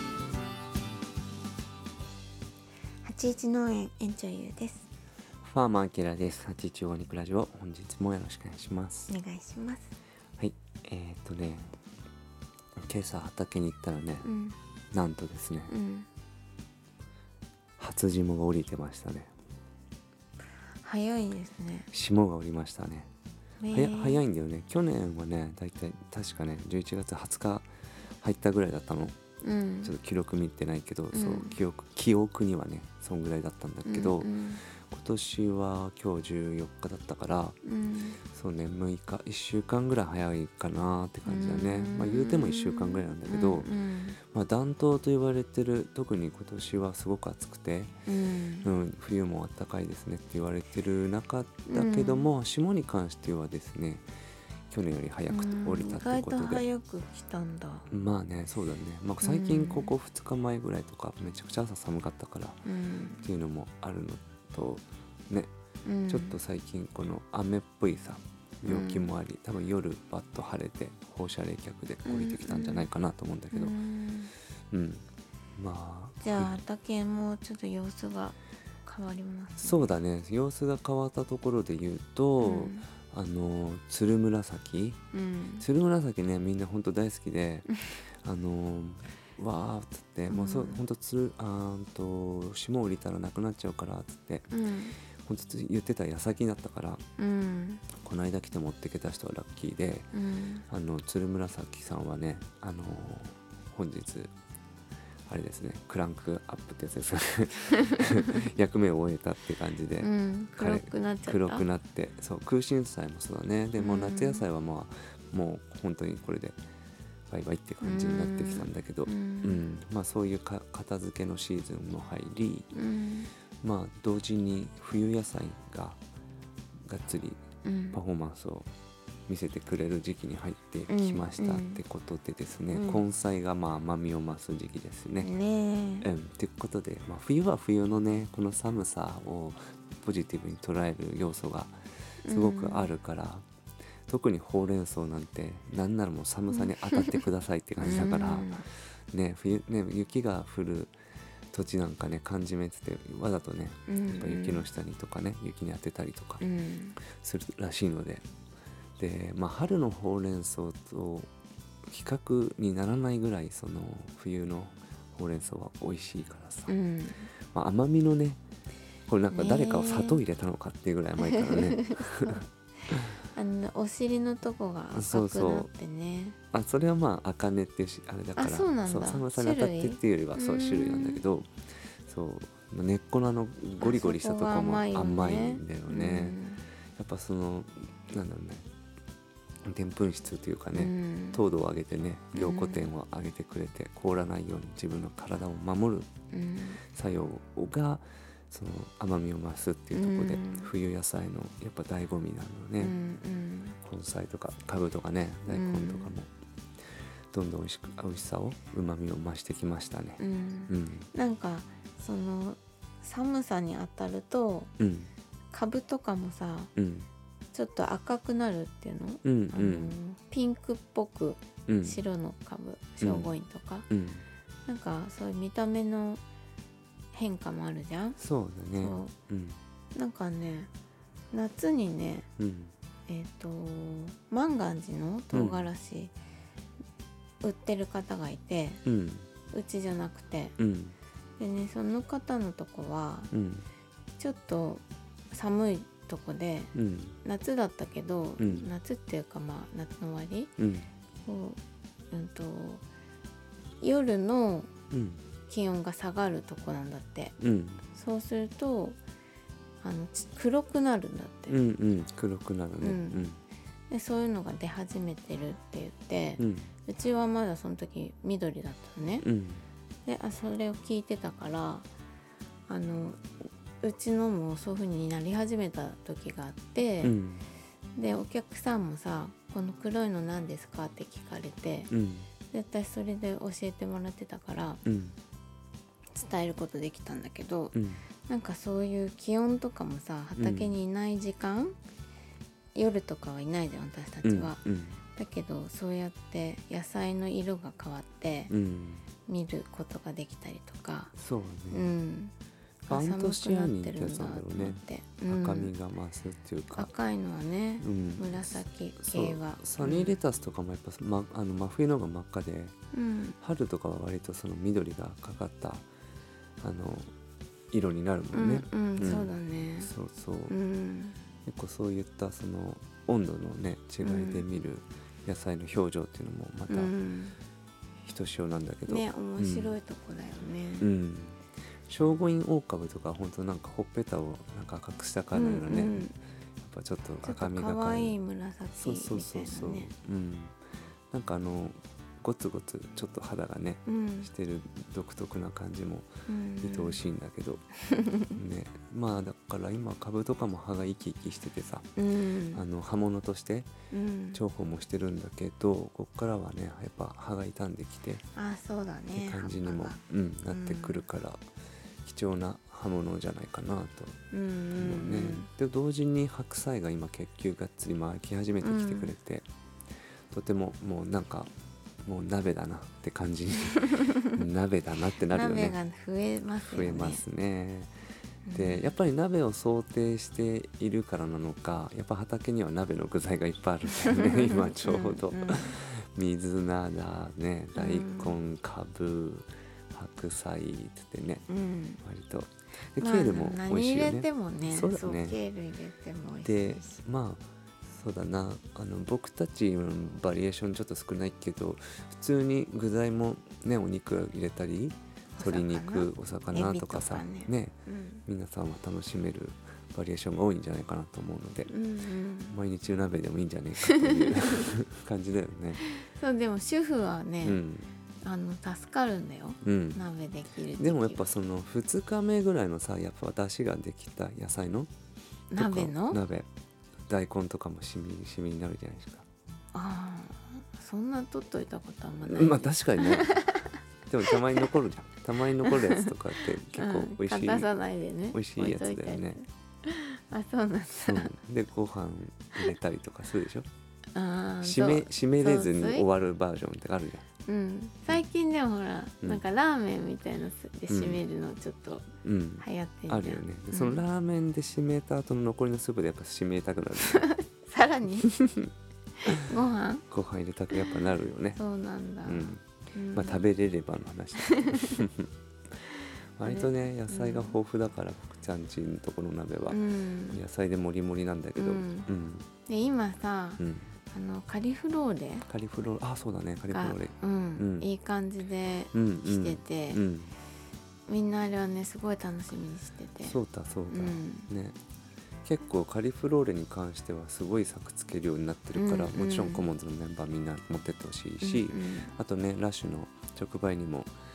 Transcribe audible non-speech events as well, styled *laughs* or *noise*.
八一農園園長ゆうですファーマーアキラです。八一五肉ラジオ、本日もよろしくお願いしますお。願いしますはい、えー、っとね。今朝畑に行ったらね、うんなんとですね、うん初霜が降りてましたね。早いですね霜が降りましたね。はやい早いんだよね。去年はね、だいたい確かね、11月20日入ったぐらいだったの。うんちょっと記録見てないけど、んそう記憶記憶にはね、そんぐらいだったんだけうど、んうん今年は今日14日だったから、うんそうね6日1週間ぐらい早いかなって感じだねまあ言うても1週間ぐらいなんだけど、うんまあ、暖冬と言われてる特に今年はすごく暑くて、うんう、ん、冬も暖かいですねって言われてる中だけども、霜に関してはですね去年より早く降りたという意外とことで。早く来たんだまあねそうだね、まあ、最近ここ2日前ぐらいとかめちゃくちゃ朝寒かったからっうん、ていうのもあるのとねうん、ちょっと最近この雨っぽいさ陽気もあり、多分夜バッと晴れて放射冷却で降りてきたんじゃないかなと思うんだけどううん、んまあじゃあ畑もちょっと様子が変わりますそうだね様子が変わったところで言うと、うんあの鶴紫うん鶴紫ねみんなほんと大好き *laughs* であのわーっつって、もうそううんほんとつあーんと霜降りたらなくなっちゃうからっつってうんほんと言ってた矢先だったからうんこの間来て持ってけた人はラッキーで。うんあの鶴紫さんはね、あのー本日あれですねクランクアップってやつですかね *laughs* 役目を終えたって感じで、うん黒くなっちゃった黒くなってそう空心菜もそうだねでもううん夏野菜はまあもう本当にこれでバイバイって感じになってきたんだけど、ううんんまあ、そういうか片付けのシーズンも入り、うんまあ、同時に冬野菜ががっつりうんパフォーマンスを見せてくれる時期に入ってきましたってことでですね、うんうん根菜がまあ甘みを増す時期ですね。ねうん、っていうことで、まあ、冬は冬のねこの寒さをポジティブに捉える要素がえすごくあるから、特にほうれん草なんてなんならもう寒さに当たってくださいって感じだから、ね冬ね雪が降る土地なんかね缶詰めててわざとねうんやっぱ雪の下にとかね雪に当てたりとかう、んするらしいのでで、まあ、春のほうれん草と比較にならないぐらいその冬のほうれん草は美味しいからさ、うんまあ、甘みのねこれなんかねえ誰かを砂糖入れたのかっていうぐらい甘いから *laughs* ねあのお尻のとこが赤そうくそうなってねあそれはまあ茜っていうしあれだからあそうなんだ寒さに当たってっていうよりはそう種類種類なんだけどそう根っこのあのゴリゴリしたとこあそもが甘いんだよね。うんやっぱそのなんだろうねでんぷん質というかね、うん糖度を上げてねうん凝固点を上げてくれて、凍らないように自分の体を守るうん作用がその甘みを増すっていうところで、うん冬野菜のやっぱ醍醐味なのうね、んうん根菜とかかぶとかね大根とかも、どんどん美味しく美味しさをうまみを増してきましたねう。んうん、なんかその寒さに当たるとうん、株とかもさうん、ちょっと赤くなるっていうの,、うん、うあのん、ピンクっぽくうん、白の株聖護院とか、うん、なんかそういう見た目の変化もあるじゃん。そうだね。そうん、うなんかね夏にねうん、えっ、と万願寺の唐辛子、売ってる方がいてうん、うちじゃなくてうん、でねその方のとこはうん、ちょっと寒いとこでうん、夏だったけど、うん夏っていうかまあ夏の終わりうん、こう、うん、と夜のうん、気温が下がるとこなんだってうん、そうするとあのち黒くなるんだって、うん、うん、黒くなるね。ううんん、でそういうのが出始めてるって言って、う、うんちはまだその時緑だったのね、うん、であそれを聞いてたからあのうちのもそういう風になり始めた時があって、うん、でお客さんもさ「この黒いの何ですか?」って聞かれてうん、で私それで教えてもらってたからうん、伝えることできたんだけどうん、なんかそういう気温とかもさ畑にいない時間、夜とかはいないじゃん私たうちんは、うんだけどそうやって野菜の色が変わってうん見ることができたりとか、そううね、んアントシアニンってや寒つくななんっだろてうるねんだと思赤って、うんみが増すっていうか、赤いのはね、うん紫そう系はサニーレタスとかもやっぱ、ま、あの真冬の方が真っ赤でうん春とかは割とその緑がかかったあの色になるうもんねん、、うんうんそうだねそうそう、うん結構そういったその温度のね違いで見る野菜の表情っていうのもまたうんひとしおなんだけど、ね面白いとこだよね、うん聖護院オオカブとか本当なんかほっぺたをなんか赤くしたかのようなね、うんうんやっぱちょっちとょっ赤みとが可か愛いい紫そうみそうたそいうそう、なねうん、なんかあのゴツゴツちょっと肌がねうんしてる独特な感じもうん見てほしいんだ *laughs* けど、ね、まあだから今株とかも葉が生き生きしててさうんあの葉物としてうん重宝もしてるんだけどこっからはねやっぱ葉が傷んできてっあそうだてね感じにも葉っぱが、うん、なってくるから、貴重な葉物じゃないかなとうんうん思うね。で同時に白菜が今結球がっつり回き始めてきてくれて、とてももうなんかもう鍋だなって感 *laughs* じに鍋だなってう、なんるよ鍋ね。が増えますよ増ねえますね。うんでやっぱり鍋を想定しているからなのかやっぱ畑には鍋の具材がいっぱいあるんだよね今ちょうどんん水菜だねう大ん根かぶ白菜つってねうん割と *laughs* でケまあールも美味しいよ何入れねてもねそうだねケール入れても美で味しいしまあそうだなあの僕たちのバリエーションちょっと少ないけど普通に具材もねお肉入れたり鶏肉お魚とかさエビとかねうん皆さんは楽しめるバリエーションが多いんじゃないかなと思うのでうんうん、毎日の鍋でもいいんじゃねえかっていう *laughs* 感じだよね。そうでも主婦はうね、ん、あの助かるんだようん鍋できる時期はでもやっぱその2日目ぐらいのさやっぱ出汁ができた野菜のとか鍋の鍋大根とかもしみしみになるじゃないですか。ああそんな取っといたことあんまない、まあ確かに *laughs* ねでもたまに残るじゃんたまに残るやつとかって結構美味しい、うん、片さないでね美味しいやつだよ置いとねいたやつあそうなんだ、うんでご飯入れたりとかするでしょああ締めそう締めれずに雑炊終わるバージョンってあるじゃうん、最近でもほら、うんなんかラーメンみたいなので締めるのちょっとん。うん流行ってんじゃんあるよね、でうんそのラーメンで締めた後の残りのスープでやっぱ締めたくなるさら *laughs* にご飯ご飯入れたくやっぱなるよねそうなんだ、うん、うんまあ食べれればの *laughs* 話だけど割とね野菜が豊富だから、福ちゃんちのところの鍋は、うん野菜でもりもりなんだけど、ううんんで今さ、うんあのカリフローレカリフローレあそうだねカリフロがーレうんうんいい感じでうん来てて、うんうん、みんなあれはねすごい楽しみにしててそうだそうだ、んね結構カリフローレに関してはすごい作つけるようになってるから、うんうんもちろんコモンズのメンバーみんな持ってってほしいし、うんうんあとねラッシュの直売にも